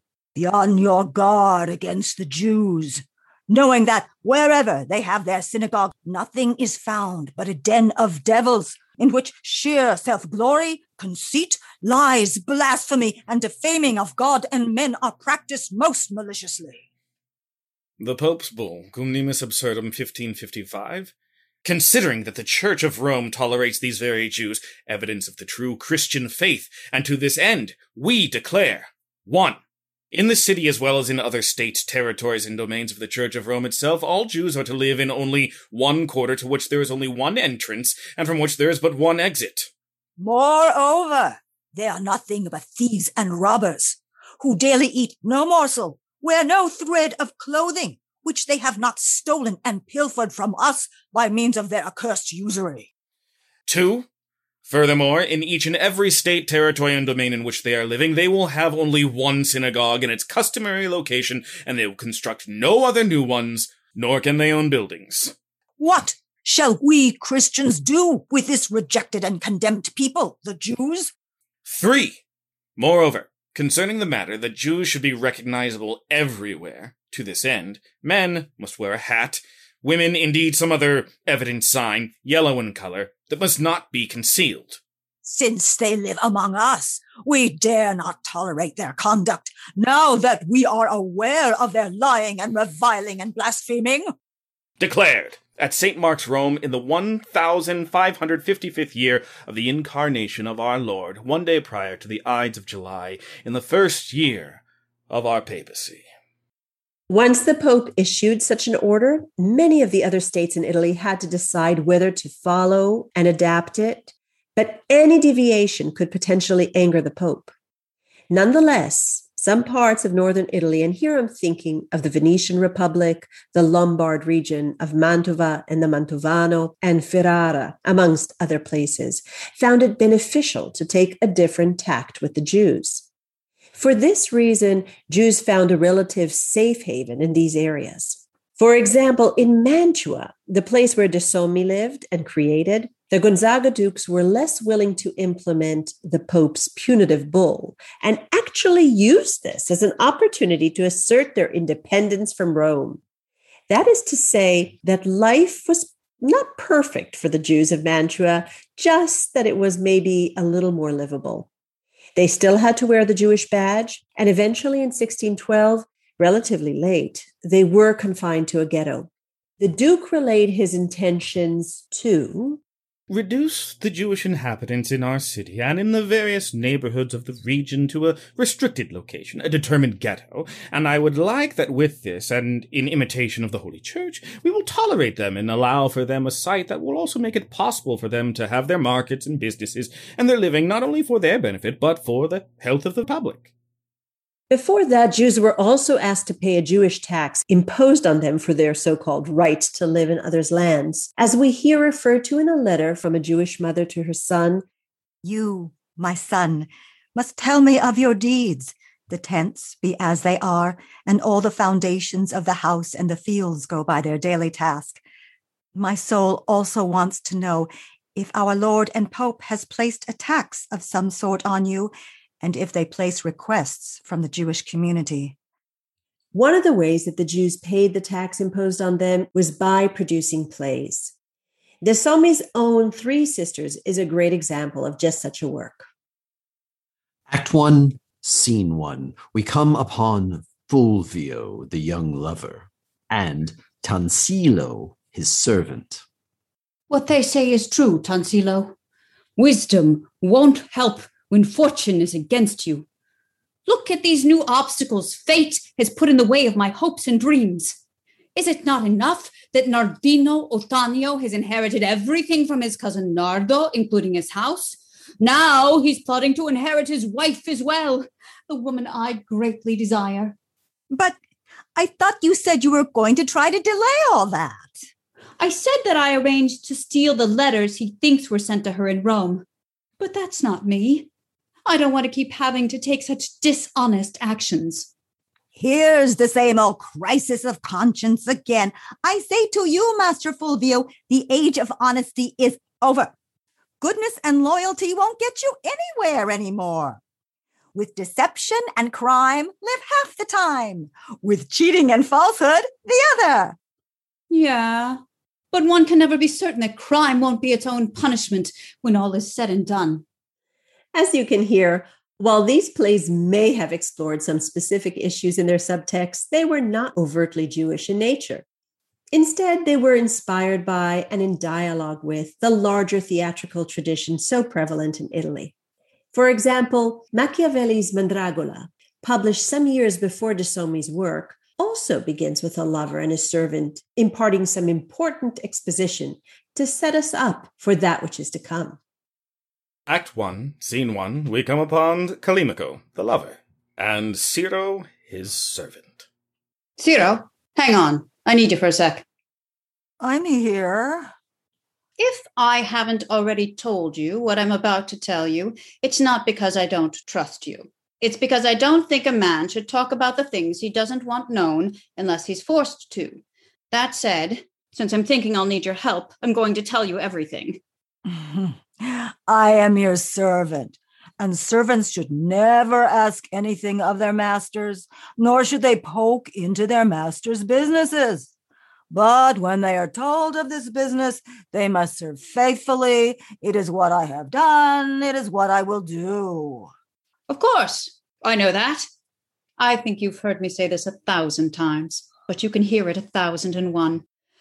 Be on your guard against the Jews, knowing that wherever they have their synagogue, nothing is found but a den of devils in which sheer self glory, conceit, lies, blasphemy, and defaming of God and men are practiced most maliciously. The Pope's Bull, Cum Nimis Absurdum 1555, considering that the Church of Rome tolerates these very Jews, evidence of the true Christian faith, and to this end, we declare 1. In the city, as well as in other states, territories, and domains of the Church of Rome itself, all Jews are to live in only one quarter to which there is only one entrance, and from which there is but one exit. Moreover, they are nothing but thieves and robbers, who daily eat no morsel, wear no thread of clothing, which they have not stolen and pilfered from us by means of their accursed usury. Two, Furthermore, in each and every state, territory, and domain in which they are living, they will have only one synagogue in its customary location, and they will construct no other new ones, nor can they own buildings. What shall we Christians do with this rejected and condemned people, the Jews? Three. Moreover, concerning the matter that Jews should be recognizable everywhere, to this end, men must wear a hat, women indeed some other evident sign, yellow in color, that must not be concealed. Since they live among us, we dare not tolerate their conduct, now that we are aware of their lying and reviling and blaspheming. Declared at St. Mark's, Rome, in the 1555th year of the incarnation of our Lord, one day prior to the Ides of July, in the first year of our papacy. Once the Pope issued such an order, many of the other states in Italy had to decide whether to follow and adapt it, but any deviation could potentially anger the Pope. Nonetheless, some parts of northern Italy, and here I'm thinking of the Venetian Republic, the Lombard region of Mantova and the Mantovano, and Ferrara, amongst other places, found it beneficial to take a different tact with the Jews. For this reason, Jews found a relative safe haven in these areas. For example, in Mantua, the place where De Sommi lived and created, the Gonzaga dukes were less willing to implement the Pope's punitive bull and actually used this as an opportunity to assert their independence from Rome. That is to say, that life was not perfect for the Jews of Mantua, just that it was maybe a little more livable. They still had to wear the Jewish badge, and eventually in 1612, relatively late, they were confined to a ghetto. The Duke relayed his intentions to reduce the Jewish inhabitants in our city and in the various neighborhoods of the region to a restricted location, a determined ghetto, and I would like that with this, and in imitation of the Holy Church, we will tolerate them and allow for them a site that will also make it possible for them to have their markets and businesses and their living not only for their benefit, but for the health of the public. Before that, Jews were also asked to pay a Jewish tax imposed on them for their so called right to live in others' lands, as we hear referred to in a letter from a Jewish mother to her son You, my son, must tell me of your deeds. The tents be as they are, and all the foundations of the house and the fields go by their daily task. My soul also wants to know if our Lord and Pope has placed a tax of some sort on you and if they place requests from the Jewish community. One of the ways that the Jews paid the tax imposed on them was by producing plays. De Sommi's own Three Sisters is a great example of just such a work. Act 1, Scene 1. We come upon Fulvio, the young lover, and Tansilo, his servant. What they say is true, Tansilo. Wisdom won't help when fortune is against you. Look at these new obstacles fate has put in the way of my hopes and dreams. Is it not enough that Nardino Otanio has inherited everything from his cousin Nardo, including his house? Now he's plotting to inherit his wife as well, the woman I greatly desire. But I thought you said you were going to try to delay all that. I said that I arranged to steal the letters he thinks were sent to her in Rome. But that's not me. I don't want to keep having to take such dishonest actions. Here's the same old crisis of conscience again. I say to you, Master Fulvio, the age of honesty is over. Goodness and loyalty won't get you anywhere anymore. With deception and crime, live half the time. With cheating and falsehood, the other. Yeah, but one can never be certain that crime won't be its own punishment when all is said and done. As you can hear, while these plays may have explored some specific issues in their subtext, they were not overtly Jewish in nature. Instead, they were inspired by and in dialogue with the larger theatrical tradition so prevalent in Italy. For example, Machiavelli's Mandragola, published some years before De Sommi's work, also begins with a lover and a servant imparting some important exposition to set us up for that which is to come. Act 1, Scene 1, we come upon Callimaco, the lover, and Siro, his servant. Siro, hang on. I need you for a sec. I'm here. If I haven't already told you what I'm about to tell you, it's not because I don't trust you. It's because I don't think a man should talk about the things he doesn't want known unless he's forced to. That said, since I'm thinking I'll need your help, I'm going to tell you everything. I am your servant, and servants should never ask anything of their masters, nor should they poke into their masters' businesses. But when they are told of this business, they must serve faithfully. It is what I have done, it is what I will do. Of course, I know that. I think you've heard me say this a thousand times, but you can hear it a thousand and one